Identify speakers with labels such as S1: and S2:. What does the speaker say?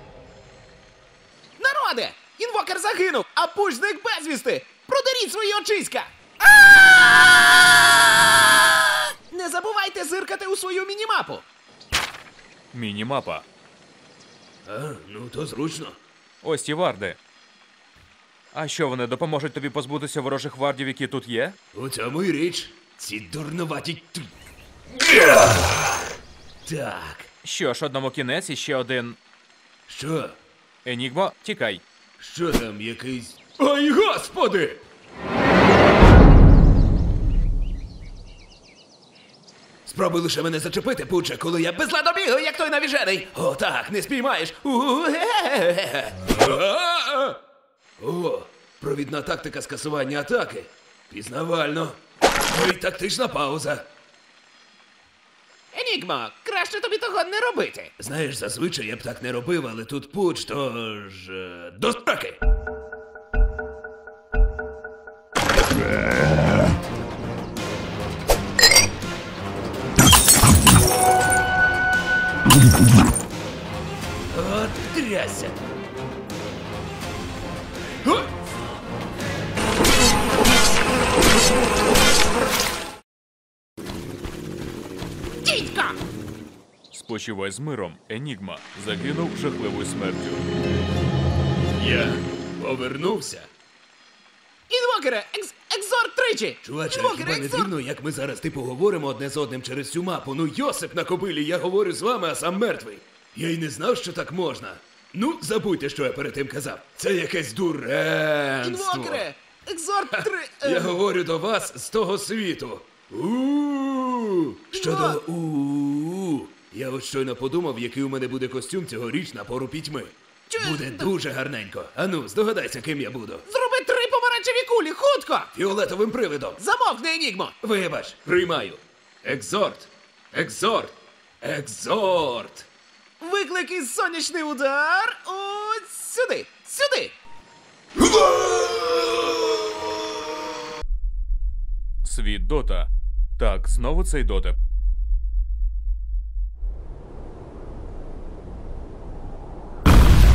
S1: Народе! Інвокер загинув, а пуш зник безвісти! Продеріть свої очиська! Не забувайте зиркати у свою мінімапу!
S2: Міні-мапа.
S3: А, ну то зручно.
S2: Ось ті варди. А що вони допоможуть тобі позбутися ворожих вардів, які тут є?
S3: У цьому і річ. Ці дурнуваті. Так.
S2: Що ж, одному кінець і ще один.
S3: Що?
S2: Енігмо, тікай.
S3: Що там якийсь. Ой, господи! Спробуй лише мене зачепити, пуче, коли я без ладу бігаю, як той навіжений. О, так, не спіймаєш. У-ге-ге-ге. А-а-а. О, провідна тактика скасування атаки. Пізнавально. Ой, тактична пауза.
S1: Енігма, краще тобі того не робити.
S3: Знаєш, зазвичай я б так не робив, але тут пуч, тож. е, До спраки! От трясся!
S1: Дідька!
S2: Спочивай з миром. Енігма загинув жахливою смертю.
S3: Я повернувся.
S1: Інвокере, екс екзорт тричі!
S3: Чуваче,
S1: Інвокере,
S3: хіба не
S1: екзорт!
S3: дивно, як ми зараз типу говоримо одне з одним через цю мапу. Ну, Йосип на кобилі, я говорю з вами, а сам мертвий. Я й не знав, що так можна. Ну, забудьте, що я перед тим казав. Це якесь дуренство.
S1: Інвокере! Екзорт три... е,
S3: Я говорю до вас з того світу. Щодо у Я от щойно подумав, який у мене буде костюм цьогоріч на пору пітьми.
S1: Чуєш?
S3: Буде дуже гарненько. Ану, здогадайся, ким я буду.
S1: Зроби три помаранчеві кулі, хутко!
S3: Фіолетовим привидом.
S1: Замовкни, Енігмо!
S3: Вибач, приймаю. Екзорт. Екзорт. Екзорт.
S1: Виклик із сонячний удар. От сюди! Сюди!
S2: Світ Дота. Так, знову цей дотеп.